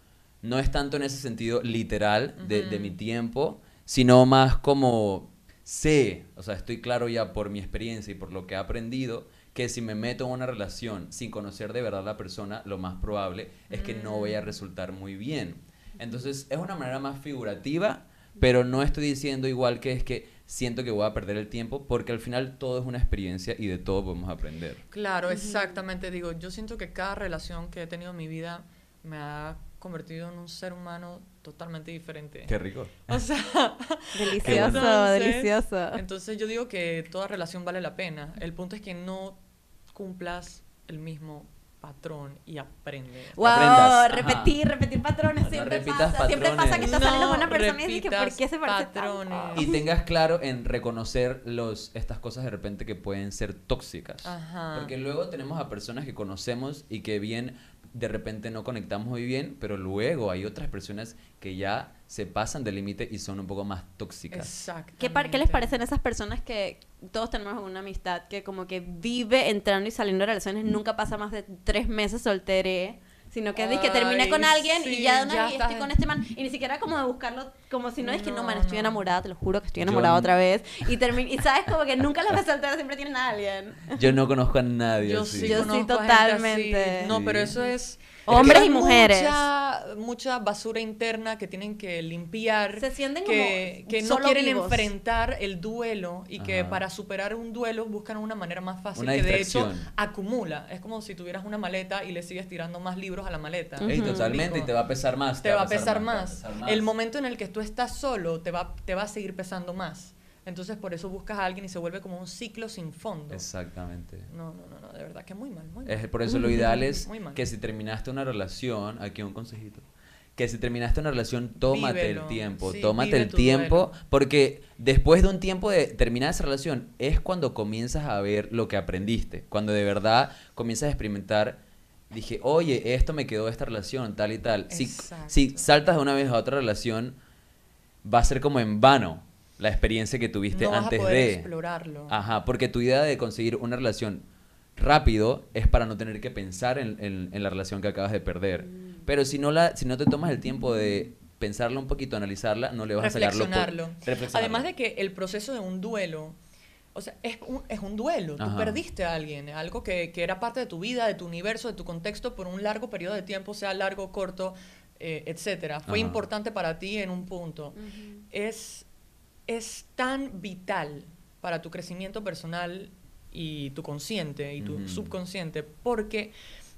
no es tanto en ese sentido literal de, de mi tiempo, sino más como sé, o sea, estoy claro ya por mi experiencia y por lo que he aprendido, que si me meto en una relación sin conocer de verdad a la persona, lo más probable es que no Mm. vaya a resultar muy bien. Entonces es una manera más figurativa, pero no estoy diciendo igual que es que siento que voy a perder el tiempo, porque al final todo es una experiencia y de todo podemos aprender. Claro, exactamente. Digo, yo siento que cada relación que he tenido en mi vida me ha convertido en un ser humano totalmente diferente. Qué rico. O sea, Delicioso, Entonces- delicioso. entonces yo digo que toda relación vale la pena. El punto es que no cumplas el mismo patrón y aprendes. Wow, aprendas. repetir, repetir patrones No siempre pasa. Siempre pasa que estás No saliendo con una persona y dices que ¿por qué se parece patrones. tanto? Y tengas claro en reconocer los, estas cosas de repente que pueden ser tóxicas. Ajá. Porque luego tenemos a personas que conocemos y que bien de repente no conectamos muy bien, pero luego hay otras personas que ya se pasan del límite y son un poco más tóxicas. Exacto. ¿Qué, par- ¿Qué les parecen esas personas que todos tenemos una amistad que como que vive entrando y saliendo de relaciones, nunca pasa más de tres meses solteré, sino que es que terminé Ay, con alguien y sí, ya de una ya vez estoy con este man y ni siquiera como de buscarlo como si no es que no, No, man, estoy enamorada, te lo juro que estoy enamorada otra vez y y sabes como que nunca las ves solteras siempre tienen a alguien. Yo no conozco a nadie Yo así. sí, Yo sí, conozco a gente totalmente. así. No, Sí. pero eso es... Hombres es y mujeres. Mucha, mucha basura interna que tienen que limpiar. Se sienten que, como que no quieren vivos. enfrentar el duelo y que para superar un duelo buscan una manera más fácil Una que de hecho acumula. Es como si tuvieras una maleta y le sigues tirando más libros a la maleta. Ujú. totalmente, y te va a pesar más. te va a pesar más. pesar más. El momento en el que tú estás solo te va, te va a seguir pesando más. Entonces por eso buscas a alguien y se vuelve como un ciclo sin fondo. Exactamente. No, no, no, no, de verdad que muy mal, muy mal. Es por eso lo ideal es Muy mal. que si terminaste una relación, aquí un consejito, que si terminaste una relación, tómate Vívelo. el tiempo, Sí, tómate el tiempo, duelo. porque después de un tiempo de terminar esa relación es cuando comienzas a ver lo que aprendiste, cuando de verdad comienzas a experimentar, dije, oye, esto me quedó de esta relación, tal y tal. Si, si saltas de una vez a otra relación, va a ser como en vano la experiencia que tuviste no vas antes a poder de... explorarlo. Ajá, porque tu idea de conseguir una relación rápido es para no tener que pensar en, en- en la relación que acabas de perder. Mm. Pero si no, la, si no te tomas el tiempo de pensarla un poquito, analizarla, no le vas a sacar lo. Además de que el proceso de un duelo, o sea, es un, es un duelo. Tú Ajá. perdiste a alguien, algo que, que era parte de tu vida, de tu universo, de tu contexto por un largo periodo de tiempo, sea largo, corto, eh, etcétera. Fue Ajá. importante para ti en un punto. Es, es tan vital para tu crecimiento personal y tu consciente y tu subconsciente, porque